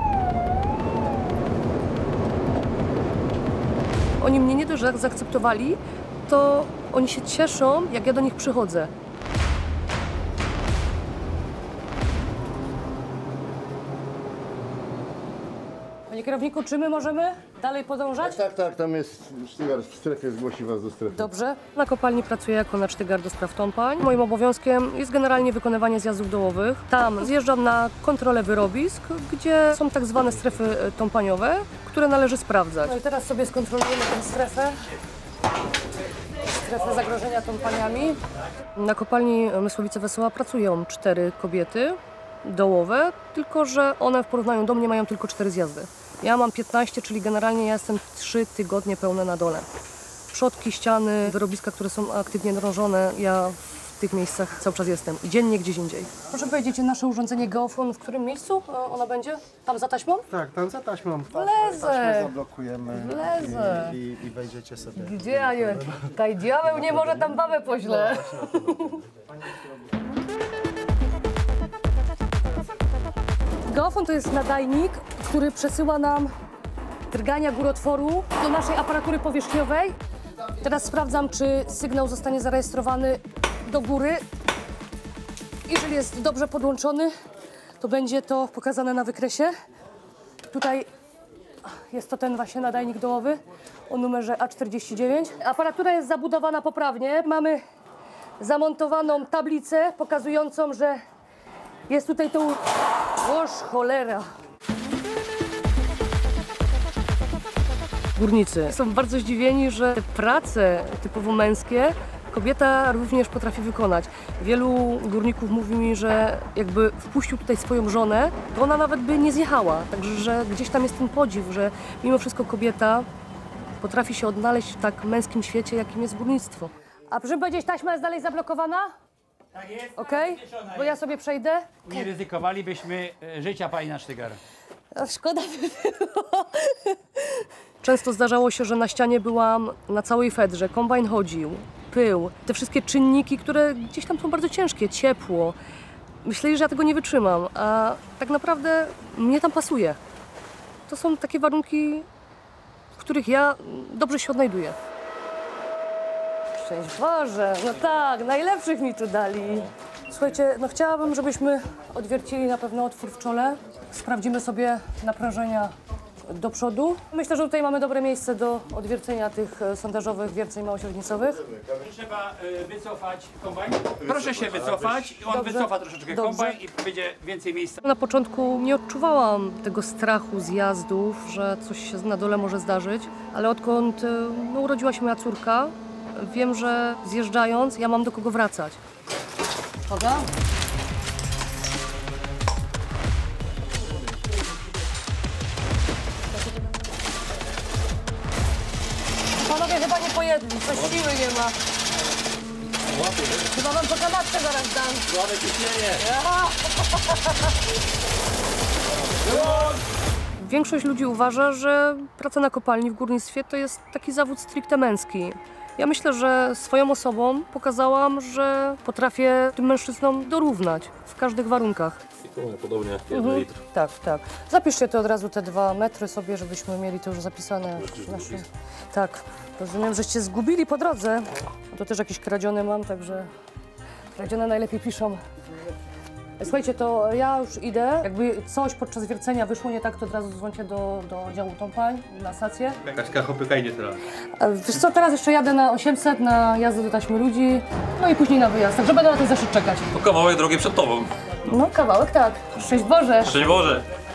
Oni mnie nie dość, że zaakceptowali, to oni się cieszą, jak ja do nich przychodzę. Panie kierowniku, czy my możemy dalej podążać? Tak, tak, tam jest sztygar w strefie, zgłosi was do strefy. Dobrze. Na kopalni pracuję jako nacztygar do spraw tąpań. Moim obowiązkiem jest generalnie wykonywanie zjazdów dołowych. Tam zjeżdżam na kontrolę wyrobisk, gdzie są tak zwane strefy e, tąpaniowe, które należy sprawdzać. No i teraz sobie skontrolujemy tę strefę. Strefę zagrożenia tąpaniami. Na kopalni Mysłowice Wesoła pracują cztery kobiety dołowe, tylko że one w porównaniu do mnie mają tylko cztery zjazdy. Ja mam 15, czyli generalnie ja jestem 3 tygodnie pełne na dole. Przodki, ściany, wyrobiska, które są aktywnie drążone, ja w tych miejscach cały czas jestem. I dziennie gdzieś indziej. Proszę powiedzieć, nasze urządzenie geofon w którym miejscu e, ona będzie? Tam za taśmą? Tak, tam za taśmą. Wlezę. Taśmę zablokujemy Wlezę. i, i, i wejdziecie sobie. Gdzie ja nie? Kaj diabeł nie może tam babę poźle. Geofon to jest nadajnik, który przesyła nam drgania górotworu do naszej aparatury powierzchniowej. Teraz sprawdzam, czy sygnał zostanie zarejestrowany do góry. Jeżeli jest dobrze podłączony, to będzie to pokazane na wykresie. Tutaj jest to ten właśnie nadajnik dołowy o numerze A49. Aparatura jest zabudowana poprawnie. Mamy zamontowaną tablicę pokazującą, że jest tutaj to... Oż cholera! Górnicy są bardzo zdziwieni, że te prace typowo męskie kobieta również potrafi wykonać. Wielu górników mówi mi, że jakby wpuścił tutaj swoją żonę, to ona nawet by nie zjechała. Także że gdzieś tam jest ten podziw, że mimo wszystko kobieta potrafi się odnaleźć w tak męskim świecie, jakim jest górnictwo. A proszę powiedzieć, taśma jest dalej zablokowana? Tak jest. Okej? Bo ja sobie przejdę. Nie ryzykowalibyśmy e, życia pani na sztygar. Szkoda by było. Często zdarzało się, że na ścianie byłam na całej fedrze, kombajn chodził, pył, te wszystkie czynniki, które gdzieś tam są bardzo ciężkie, ciepło. Myśleli, że ja tego nie wytrzymam, a tak naprawdę mnie tam pasuje. To są takie warunki, w których ja dobrze się odnajduję. Szczęść Boże, no tak, najlepszych mi tu dali. Słuchajcie, no chciałabym, żebyśmy odwiercili na pewno otwór w czole. Sprawdzimy sobie naprężenia do przodu. Myślę, że tutaj mamy dobre miejsce do odwiercenia tych e, sondażowych wierceń małośrednicowych. Trzeba e, wycofać kombajn. Proszę się wycofać. On Dobrze. wycofa troszeczkę Dobrze. kombajn i będzie więcej miejsca. Na początku nie odczuwałam tego strachu zjazdów, że coś się na dole może zdarzyć, ale odkąd e, no, urodziła się moja córka, wiem, że zjeżdżając ja mam do kogo wracać. Uwaga. Panowie chyba nie pojedli, coś siły nie ma. Chyba wam po kanapce zaraz dam. Większość ludzi uważa, że praca na kopalni w górnictwie to jest taki zawód stricte męski. Ja myślę, że swoją osobą pokazałam, że potrafię tym mężczyznom dorównać w każdych warunkach. Podobnie, jeden litr. Tak, tak. Zapiszcie to od razu te dwa metry sobie, żebyśmy mieli to już zapisane. w naszym... Tak, rozumiem, żeście zgubili po drodze. To też jakieś kradzione mam, także kradzione najlepiej piszą. Słuchajcie, to ja już idę. Jakby coś podczas wiercenia wyszło nie tak, to od razu dzwońcie do, do działu Tąpań, na stację. Jakaś chopyka idzie teraz. A Wiesz co, teraz jeszcze jadę na 800 na jazdę do taśmy ludzi, no i później na wyjazd. Także będę na ten zeszyt czekać. To kawałek drogi przed tobą. No kawałek tak. Szczęść Boże. Szczęść Boże.